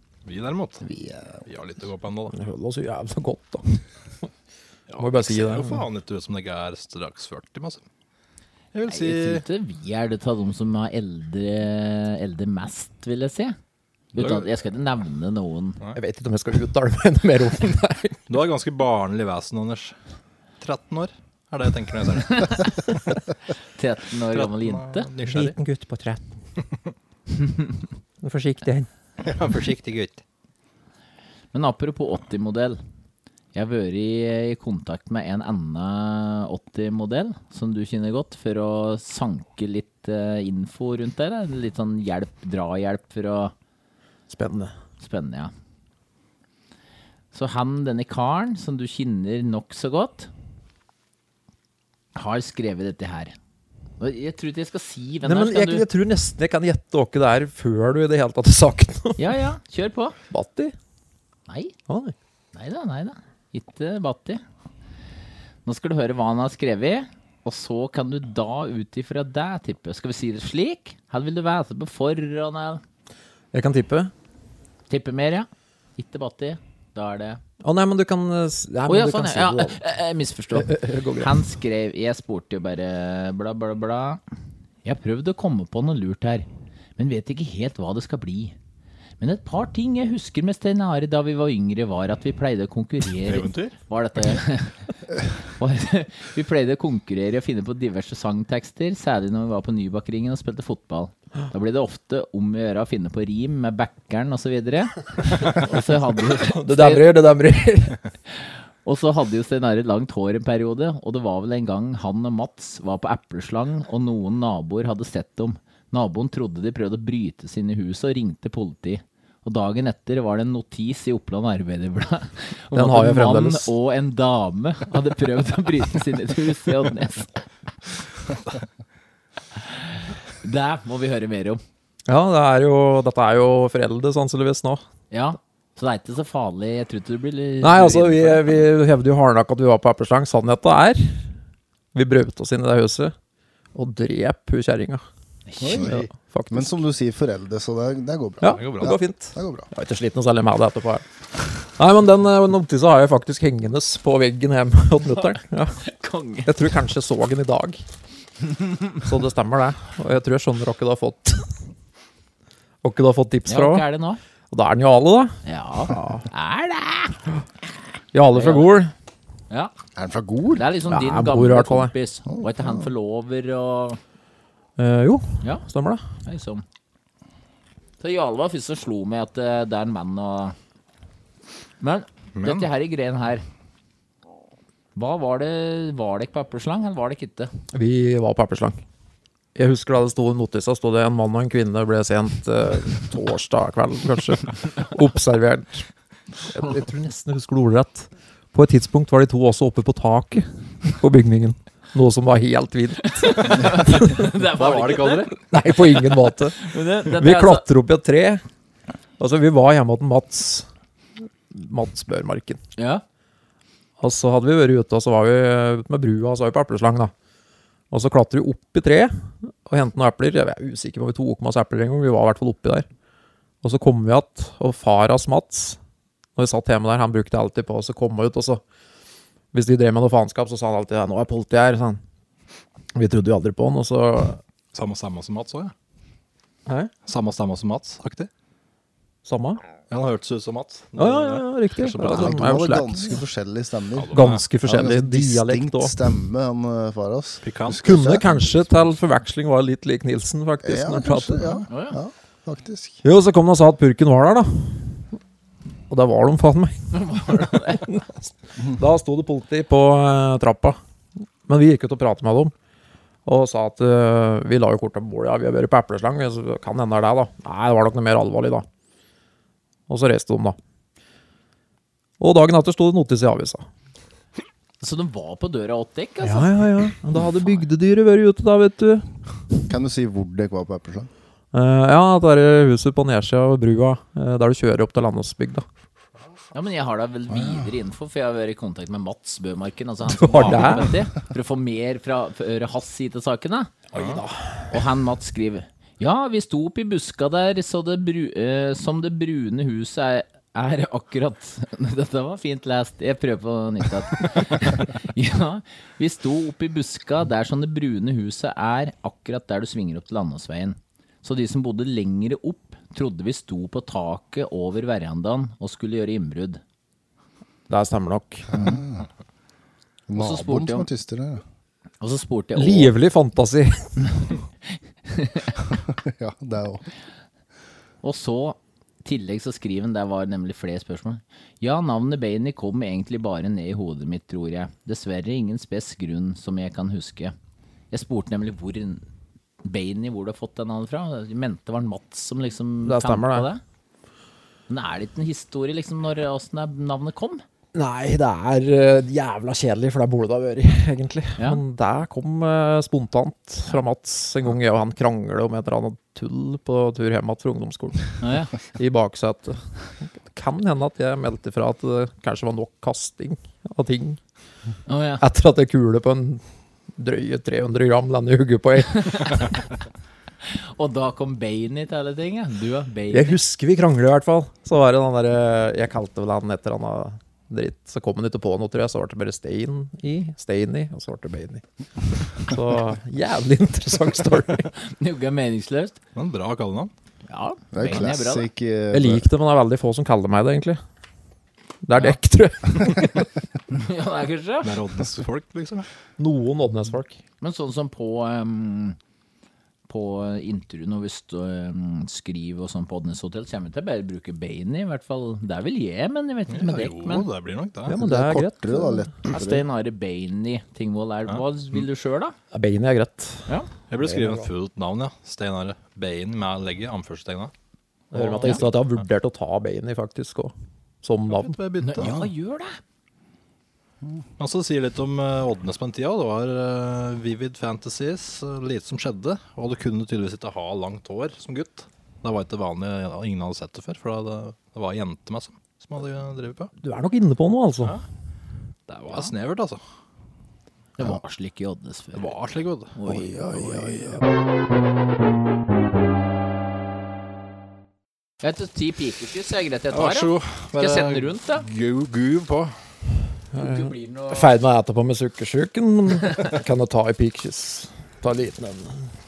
Vi derimot. Vi, har litt å gå på ennå, da. Det holder oss jo jævla godt, da. Må jo bare si Ser det. jo faen ikke ut som dere er straks 40, masse. Jeg vil Jeg si tror ikke vi er det av dem som er eldre, eldre mest, vil jeg si. Uten at jeg skal ikke nevne noen. Jeg vet ikke om jeg skal uttale meg noe mer om det. her. Du har ganske barnlig vesen, Anders. 13 år er det jeg tenker når jeg ser det. 13 år gammel 13 jente. og Nysgjerrig. gutt på 13. Vær forsiktig. Ja, forsiktig gutt. Men apropos 80-modell. Jeg har vært i, i kontakt med en annen 80-modell som du kjenner godt, for å sanke litt eh, info rundt det. eller Litt sånn hjelp, drahjelp for å Spennende. Spennende, ja. Så han, denne karen, som du kjenner nokså godt, har skrevet dette her. Og Jeg tror ikke jeg skal si hvem det Nei, er. men jeg, Skal jeg tror nesten jeg kan gjette hva det er, før du i det hele tatt har sagt noe. du Ja, ja, kjør på. Batti? Nei. Å, nei. Nei da, nei da. Ikke Batti. Nå skal du høre hva han har skrevet, og så kan du da ut ifra deg tippe. Skal vi si det slik? Han vil du vite på forhånd. eller? Jeg kan tippe. Tippe mer, ja. Ikke Batti. Da er det Å nei, men du kan eh, s- Nei, Å men ja, du sånn, kan si ja. ja. det, da. Jeg, jeg misforstod. Han skrev Jeg spurte jo bare bla, bla, bla. Jeg har prøvd å komme på noe lurt her, men vet ikke helt hva det skal bli. Men et par ting jeg husker med Stein Are da vi var yngre, var at vi pleide å konkurrere Eventyr? Var dette Var- Vi pleide å konkurrere og finne på diverse sangtekster, særlig når vi var på Nybakringen og spilte fotball. Da ble det ofte om å gjøre å finne på rim med backeren osv. Og så hadde jo- Det demrer, det demrer. og så hadde jo Stein Arild langt hår en periode, og det var vel en gang han og Mats var på epleslang, og noen naboer hadde sett dem. Naboen trodde de prøvde å bryte seg inn i huset, og ringte politiet. Og dagen etter var det en notis i Oppland Arbeiderblad om Den har at en jeg mann fremdeles. og en dame hadde prøvd å bryte seg inn i et hus i Oddnes. Det må vi høre mer om. Ja, det er jo, dette er jo foreldre sannsynligvis nå. Ja, så det er ikke så farlig. Jeg tror ikke du blir Nei, altså, vi, vi hevde jo hardnakka at vi var på Apperslang. Sannheten er Vi brøt oss inn i det huset og drep hun kjerringa. Oi. faktisk. Men som du sier, foreldre, så det, det går bra. ja, det går bra. det går fint. Det går bra. Jeg har ikke slitt noe særlig med det etterpå. Jeg. Nei, men den eh, notisa har jeg faktisk hengende på veggen hjemme hos mutter'n. Ja. Konge. Jeg tror kanskje jeg så den i dag. Så det stemmer, det. Og jeg tror jeg skjønner hva du har fått. Hva du har fått tips Ja, fra hva henne. er det nå? Og da er den Jale, da. Ja, er det? Jale fra Gol. Ja, Er den fra Gol? det er liksom Ja, din jeg bor i gamle hvert fall, jeg. kompis. Og etter han forlover og Eh, jo, Ja. stemmer det. det er liksom. Så Jarle var først som slo meg at eh, det er en mann og Men, dette her i greien her Hva var det Var det ikke papperslang, eller var det ikke det? Vi var på Eppleslang. Jeg husker da det sto i notisa sto det en mann og en kvinne ble sent eh, torsdag kveld, kanskje. Observert. Jeg, jeg tror nesten jeg husker det ordrett. På et tidspunkt var de to også oppe på taket på bygningen. Noe som var helt vilt. det var det ikke det. Nei, på ingen måte. Men det- dette Vi er altså- klatrer opp i et tre. Altså, vi var hjemme hos Mats Mats Børmarken. Ja. Og så hadde vi vært ute, og så var vi ute med brua, og så var vi på epleslang, da. Og så klatrer vi opp i treet og henter noen epler. Jeg er usikker på om vi tok med oss epler engang, vi var i hvert fall oppi der. Og så kom vi igjen, og far hans Mats, når vi satt hjemme der, han brukte alltid på å komme ut, og så Hvis de drev med noe faenskap, så sa han alltid ja, 'nå er politiet her', sa han. Vi trodde jo aldri på han, og så Samme stemme som Mats òg, ja. Hæ? Samme stemme som Mats, aktig. Samme? Ja, han hørtes ut som Mats. Ja, ja, ja, ja riktig. Det er så bra. Ja, Ja, sånn de er jo hadde slekt. ganske forskjellige stemmer. Ganske Han hadde forskjellig ganske dialekt distinkt òg. stemme, han eh, far oss. Pikant. Kunne kanskje til forveksling være litt lik Nilsen, faktisk. Ja, når han kanskje, prater. ja, Å, ja. ja, faktisk. Jo, så kom han og sa at purken var der, da. Og der var de, faen meg. da sto det politi på eh, trappa. Men vi gikk ut og pratet med dem. Og sa at eh, vi la jo kortet på bordet, ja, vi har vært på epleslang. så Kan hende det er deg, da. Nei, det var nok noe mer alvorlig, da. Og så reiste de, da. Og dagen etter sto det notis i avisa. Så de var på døra åt dekk, altså? Ja, ja, ja. Men Da hadde bygdedyret vært ute, da, vet du. Kan du si hvor dere var på Epplesland? Eh, ja, det er huset på nedsida av brua, eh, der du kjører opp til Landåsbygda. Ja, men jeg har da vel videre info, for jeg har vært i kontakt med Mats Bømarken, altså han Du som har var med det? på dette, for å få mer fra fra øre hans side til saken, da. Og han Mats skriver Ja, vi sto opp i buska der, så det bru, eh, som det brune huset er er akkurat Dette var fint lest. Jeg prøver på nytt. igjen. ja, vi sto oppi buska der som det brune huset er, akkurat der du svinger opp til Landåsveien. Så de som bodde lengre opp, trodde vi sto på taket over verandaen og skulle gjøre innbrudd. Det stemmer nok. Og Naboen så spurte jeg som om- er tyster her. Og så spurte jeg også, Livlig fantasi. Ja, det er jo Og så, i tillegg så skriver han, der var nemlig flere spørsmål. Ja, navnet Bainey kom egentlig bare ned i hodet mitt, tror jeg. Dessverre ingen spes grunn som jeg kan huske. Jeg spurte nemlig hvor Bainey, hvor du har fått den navnet fra. Jeg mente det var en Mats som liksom Det stemmer, fant på det. Men er det ikke en historie, liksom, når åssen det- navnet kom? Nei, det er eh, jævla kjedelig, for det burde det ha vært, egentlig. Ja. Men der kom eh, spontant fra Mats en gang jeg og han kranglet om et eller annet tull på tur hjem igjen fra ungdomsskolen. Ja, ja. I baksetet. Det Kan hende at jeg meldte fra at det kanskje var nok kasting av ting. Å, ja. Etter at jeg kule på en drøye 300 gram lander i hugget på ei. Og da kom Bainey til hele ting, ja. Du er Bainey. Jeg husker vi kranglet i hvert fall. Så var det den derre Jeg kalte vel han et eller annet dritt. Så kom han ikke på noe, tror jeg. Så ble det bare Stein i. Steiny, og så ble det Bainy. Så jævlig interessant story. Noe er meningsløst. Men bra kallenavn. Ja, Det er Bainey er bra. da. classic eh, Jeg liker det, men det er veldig få som kaller meg det, egentlig. Det er dekk, tror jeg. Ja, det er kanskje det. Det er Oddnes folk, liksom. Noen Oddnes-folk. Men sånn som på um, På intervjuene og hvis du um, skriver og sånn på Oddnes hotell, kommer vi til å bare bruke Bainey, i hvert fall. Det er vel jeg, men jeg vet ikke med dekk. jo, Men det blir nok det. Ja, men det er greit. kortere, da. Lett. Ja, Stein Are Bainey Tingvoll er Hva vil du sjøl, da? Bainy er greit. Jeg burde skrive et fullt navn, ja. Steinar Bein med legget, anførselstegna. Jeg hører med at jeg, at jeg har vurdert å ta Bainy, faktisk, òg. Som navn. Bare Nei, bytte. Ja, gjør det! Og så sier litt om eh, Oddnes på den tida. Det var eh, vivid fantasies, eh, lite som skjedde. Og du kunne tydeligvis ikke ha langt hår som gutt. Det var ikke vanlig, ja, ingen hadde sett det før. For det, det var jentene som, som hadde drevet på. Du er nok inne på noe, altså. Det var snevert, altså. Det var slik i Odnes før. Det var slik, vet du. Oi, Jeg tok ti pikekyss, jeg er greit jeg tar. Ja. Skal jeg sende rundt, da? Guv, guv på. Tror ikke det blir noe Jeg er ferdig med å ete på med sukkersyken, men kan jo ta i pikekyss. Ta en liten en.